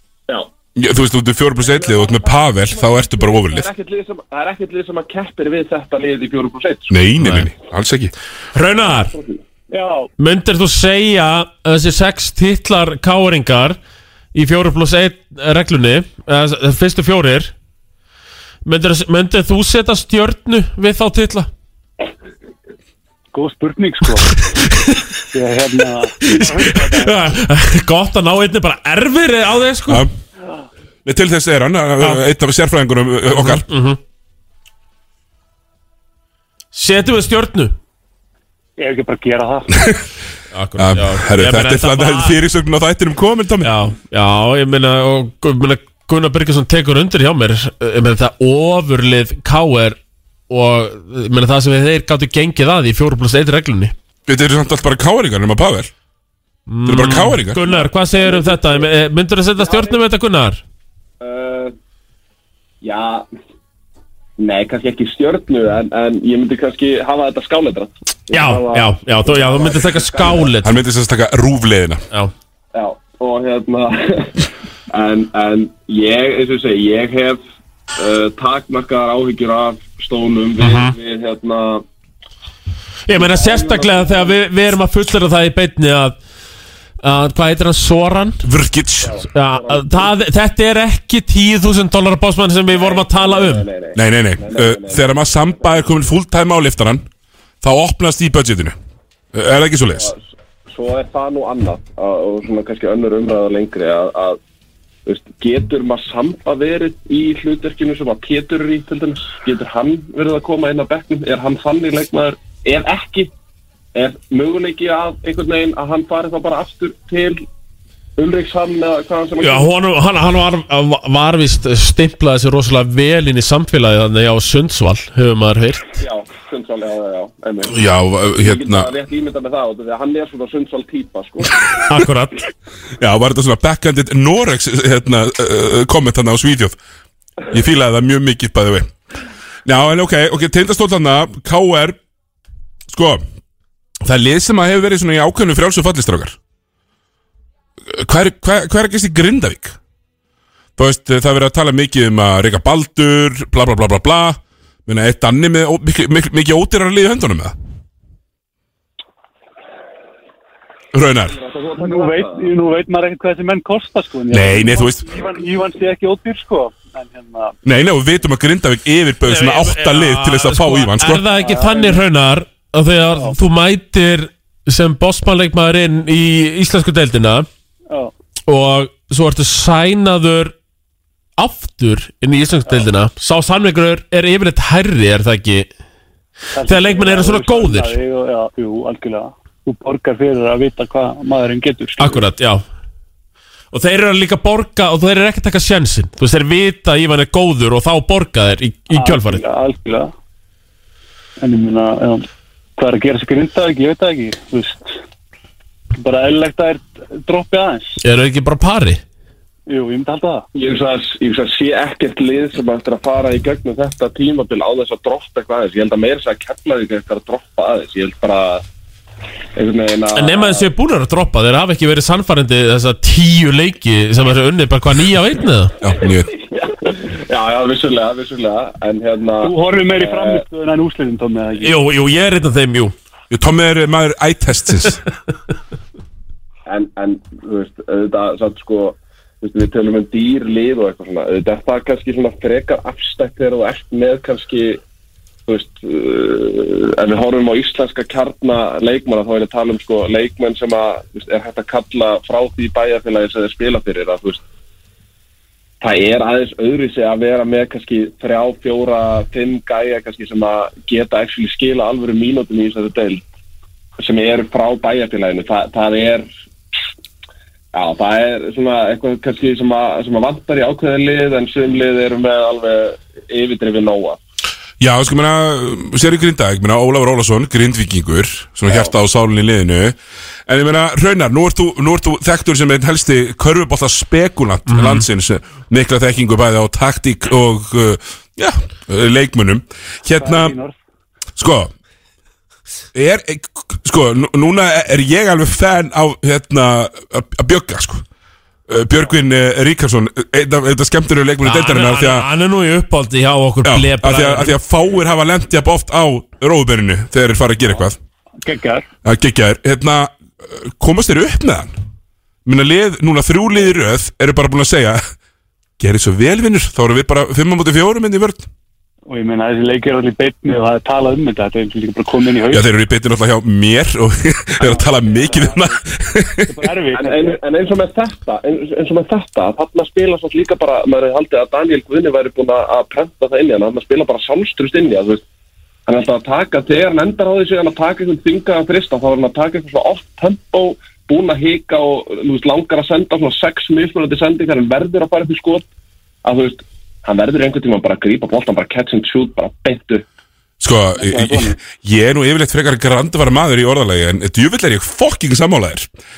Já Þú veist, þú ert 4 plus 1 og þú ert með Pavel, þá ertu bara það ofurlið er ekkert lið sem, það er ekkert lið sem að keppir við þetta lið í 4% Nei, nei, nei, nei, alls ekki Raunar, Já, myndir þú segja að þessi 6 titlar káringar í 4 plus 1 reglunni eða þess- þess fyrstu fjórir myndir, myndir þú setja stjörnu við þá titla? góð spurning sko ég hérna Gott að ná einni bara erfir á þeir sko Nei, Til þess er hann, eitt af sérfræðingunum uh, okkar Mm, Setjum við stjörnu ég hef ekki bara að gera það Akkurat, já. herru, mm. Ég meina, þetta er þetta það var- fyrirsögn á þættinum komin, Tommy Já, já, ég meina, og, ég meina Gunnar Birgisson tekur undir hjá mér ég meina það ofurlið KR og ég meina það sem þeir gáttu gengið að í 4 plus 1 reglunni Þetta eru samt allt bara káringar nema Pavel Þetta eru bara káringar Mm, Gunnar, hvað segir um þetta? Myndur að setja stjórnum þetta Gunnar? uh, já nei, kannski ekki stjörnu en, en ég myndi kannski hafa þetta skáleitra Já, já, já, þú, já, þú myndir taka skálit Hann myndir sérst taka rúfleðina Já Já, og hérna en, en ég, eins og ég segi, ég hef uh, takmarkaðar áhyggjur af stónum við, Mhm. við hérna Ég meina sérstaklega þegar við, við erum að fullera það í beinni að, að hvað heitir hann, Soran? Vrkic ja, að það, Þetta er ekki 10.000 dólar básmann sem við vorum að tala um Nei, nei, nei, Uh, Þegar maður samba er komin fulltime á liftaran Þá opnast í budgetinu Uh, Er það ekki svo leiðis? svo er það nú annað að, og svona kannski önnur umræða lengri að, að þú veist, getur maður samba verið í hlutverkinu sem að Pétur er í til dæmis, getur hann verið að koma inn á bekknum, er hann þannig leikmaður ef ekki, er möguleiki að einhvern veginn að hann fari þá bara aftur til Ulrikshamn eða hvað hann sem að Já, honum, hann, hann var, var vist stimplaði sér rosalega vel inn í samfélagið þannig á Sundsvall, hefur maður heyrt Já, Sundsvall, já, já, já, einmitt. Já, hérna- Ég get bara rétt ímynda með það, út af því að hann er svona Sundsvall típa, sko Akkurat Já, var þetta svona backhanded Norex hérna, uh, komment hann á Svíþjóð Ég fílaði það mjög mikið bæði við Já, en ok, ok, tindastólana KR Sko, það er lið sem að hefur verið svona í ákveðnu frjálsum fallistrákar Hver, hver, hver er gæst í Grindavík? Þú veist, það er verið að tala mikið um að reyka baldur, bla bla bla bla bla Minna, eitt annir með ó- mikið mik, mik, ódýrar liði höndunum með það Raunar nú veit, nú veit maður ekkert hvað þessi menn kosta sko en ég- Nei, nei, þú veist. Ívan, Ívan sé ekki ódýr sko en hérna Nei, nei, og við veitum að Grindavík yfirbauð svona átta lið til þess að fá Ívan, sko Er það ekki þannig raunar að þegar þú mætir sem bossmannleikmaður inn í íslensku deildina Já. og svo ertu sænaður aftur inn í Íslandsdeildina Sá sannleikur er yfirleitt hærri, er það ekki? Þegar leikmenn eru svona góðir Já, jú, algjörlega Þú borgar fyrir að vita hvað maðurinn getur skilur. Akkurat, já Og þeir eru líka að borga og þeir eru ekki að taka sjensin Þú veist, þeir vita að Ívan er góður og þá borga þeir í, í kjölfarið Algjörlega En ég meina, já, hvað er að gera sér grinda ekki, ég veit það ekki, þú veist Bara eðlilegt að er droppið aðeins Eru ekki bara pari? Jú, ég myndi halda það Ég hugsa að, ég hugsa að sé ekkert lið sem ættir að fara í gegnum þetta tímabil á þess að droppa eitthvað aðeins. Ég held að meira þess að kemla því eitthvað að droppa aðeins. Ég held bara einhvern veginn að... En nema þessi er búin að droppa, þeir hafa ekki verið sannfærandi þessa tíu leiki sem þessu unni bara hvað nýja veitnið Já, mjög Já, já, vissulega, vissulega. En hérna... Þú horfir meiri eh, framlistöðun en úsliðin, Tómi, eða ekki? Jú, jú, ég er einn af þeim, jú Tommi er maður ættestsins en, en þú veist, auðvitað samt sko, þú veist, við tölum um dýr lið og eitthvað svona, auðvitað er það kannski svona frekar afstætt þegar þú ert með kannski þú veist uh, en við horfum á íslenska kjarna leikmanna, þá er ég að tala um sko leikmenn sem að, þú veist, er hægt að kalla frá því bæjarfélagi sem þeir spila fyrir að, þú veist, það er aðeins öðru sig að vera með kannski þrjá, fjóra, fimm gæja kannski sem að geta actually skila alvöru mínútum í þessu deil sem er frá bæjarfélaginu Þa, það er já, það er svona eitthvað kannski sem að, sem að vantar í ákveðin lið en sum lið eru með alveg yfirdrifin nóa Já, sko, meina, sér í Grindag, meina, Ólafur Ólafsson, Grindvíkingur, svona hjarta á sálinni í liðinu, en ég meina, Raunar, nú ert þú, nú ert þú þekktur sem einn helsti körfubóta spekulant Mhm. landsins, mikla þekkingu bæði á taktík og, uh, já, uh, leikmunum. Hérna, sko, er, sko, nú- núna er ég alveg fan á, hérna, að að bjögga, sko. Uh, Björgvin eh, Ríkarsson, einn af þetta skemmtur í leikmunum deildarinnar, því að Hann er nú í uppáldi hjá okkur Já, blebra. af því, að, af því að fáir hafa lendið upp oft á róðbyrinu þegar þeir fara að gera eitthvað Geggar að gegja þér, hérna uh, komast þeir upp með hann minna lið, núna þrjú lið í röð eru bara búin að segja gerið svo velvinnur, þá erum við bara 5 mútið 4 minni hérna í vörð Og ég meina, þessi leikir er allir beitni og það er talað um þetta, þetta er líka bara komið inn í haug Já, þeir eru í beitin alltaf hjá mér og þeir eru að tala mikið um það en, en, en eins og með þetta eins, eins og með þetta, þarna spila svo líka bara, maður hefði haldið að Daniel Guðni væri búin að að prenta það inn í hann, hann spila bara samstrust inn í hann, þú veist hann er alltaf að taka, þegar hann endar á þessu hann að taka einhvern þyngaðan frista, þá er hann að taka eitthvað svo oft tempo, búin að hika og þú veist, langar að senda svona sex mismunandi sendingar en verður að fara upp í skot að þú veist, hann verður einhvern tíma bara að grípa boltan, bara catch and shoot, bara beint upp Sko, ég, ég- ég er nú yfirleitt frekar grandvara maður í orðalegi en djúvill er ég fokking sammálaðir